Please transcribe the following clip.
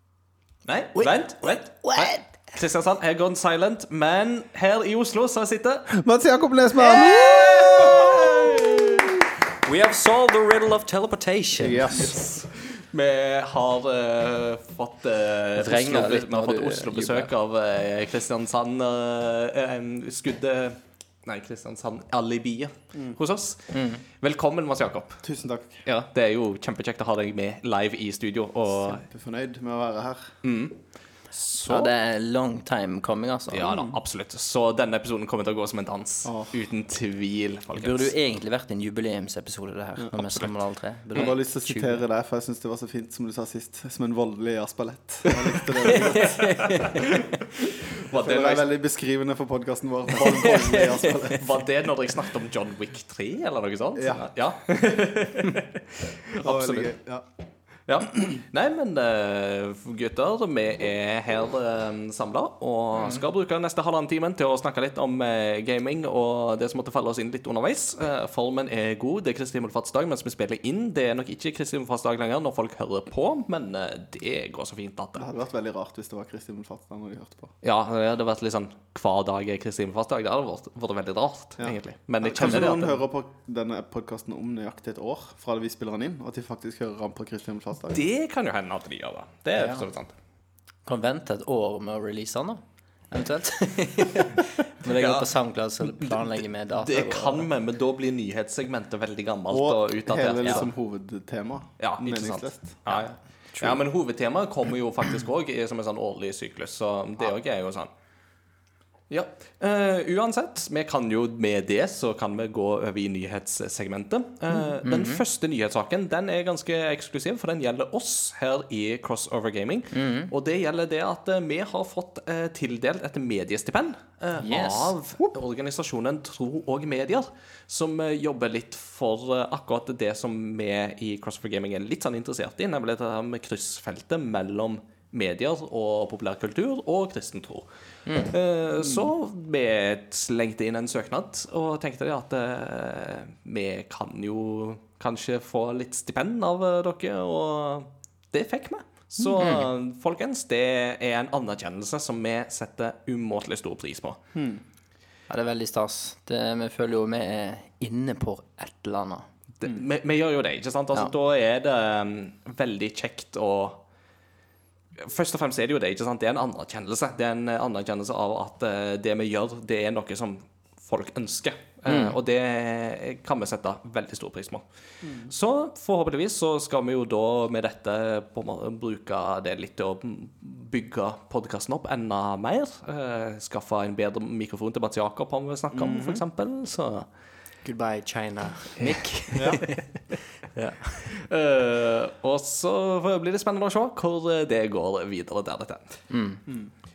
Nei, vent. vent. What? Kristiansand er gone silent, men her i Oslo så sitter Mats Jakob Nesmann! We have solved the riddle of teleportation. Yes. Vi har uh, fått uh, Oslo, litt vi har fått Oslo-besøk av uh, Kristiansand uh, skuddet Nei, Kristiansand-alibiet hos oss. Velkommen, Mats Jakob. Tusen takk. Ja, Det er jo kjempekjekt å ha deg med live i studio. Og Kjempefornøyd med å være her. Så Ja, det er long time coming, altså. Ja da, absolutt. Så denne episoden kommer til å gå som en dans. Oh. Uten tvil, Det folkens. burde jo egentlig vært en jubileumsepisode, det her. Når vi alle tre. Burde Jeg har lyst til å sitere deg, for jeg syns det var så fint som du sa sist. Som en voldelig jazzballett. Jeg likte det godt. Var det, Det er veldig beskrivende for podkasten vår. Var det når dere snakket om John Wick 3, eller noe sånt? Ja. ja. Det gøy. Ja. Ja. Nei, men eh, gutter, vi er her uh, samla og skal bruke neste halvannen timen til å snakke litt om eh, gaming og det som måtte falle oss inn litt underveis. Eh, formen er god. Det er Kristi himmelfartsdag mens vi spiller inn. Det er nok ikke Kristi himmelfartsdag lenger når folk hører på, men eh, det går så fint at Det det hadde vært veldig rart hvis det var Kristi Himmelfartsdag når de hørte på. Ja, det hadde vært litt sånn hver dag er Kristi himmelfartsdag. Det hadde vært, vært veldig rart, Ja. egentlig. Men jeg Kanskje kjenner det noen hører på denne podkasten om nøyaktig et år fra vi spiller den inn, og at de faktisk hører på Kristi Himmelfartsdag. Det kan jo hende at de gjør det. Det er for så sant. Kan vente et år med å release den, da. Eventuelt. Når jeg Ja. opp på SoundCloud så planlegger med data. Det kan vi, men da blir nyhetssegmentet veldig gammelt og, Og utdatert. hele Ja. liksom hovedtema. Ja, ikke sant. Meningsløst. Ja, ja. ja, men hovedtemaet kommer jo faktisk òg som en sånn årlig syklus, så det òg er jo sånn. Ja. Uh, uansett, vi kan jo med det så kan vi gå over i nyhetssegmentet. Eh, Den første nyhetssaken den er ganske eksklusiv, for den gjelder oss her i Crossover Gaming. Og det gjelder det at uh, vi har fått tildelt et mediestipend Yes. av organisasjonen Tro og Medier, som jobber litt for akkurat det som vi i Crossover Gaming er litt sånn interessert i, nemlig det her med kryssfeltet mellom medier og populærkultur og kristen tro. Eh, Så vi slengte inn en søknad og tenkte at eh, vi kan jo kanskje få litt stipend av eh, dere, og det fikk vi. Så folkens, det er en anerkjennelse som vi setter umåtelig stor pris på. Ja, det er veldig stas. Det, vi føler jo vi er inne på et eller annet. Det, vi, vi gjør jo det, ikke sant? Altså, Ja. Da er det um, veldig kjekt å Først og fremst er det jo det, ikke sant? Det er en anerkjennelse. Det er en eh, anerkjennelse av at eh, det vi gjør, det er noe som folk ønsker. Mm. og det kan vi sette veldig stor pris på. Så forhåpentligvis så skal vi jo da med dette på bruke det litt til å bygge podkasten opp enda mer. Eh, skaffe en bedre mikrofon til Mats Jakob, han vil snakke om, for eksempel. Så Goodbye, China. Nick. Uh, og så blir det spennende å se hvor det går videre der dette.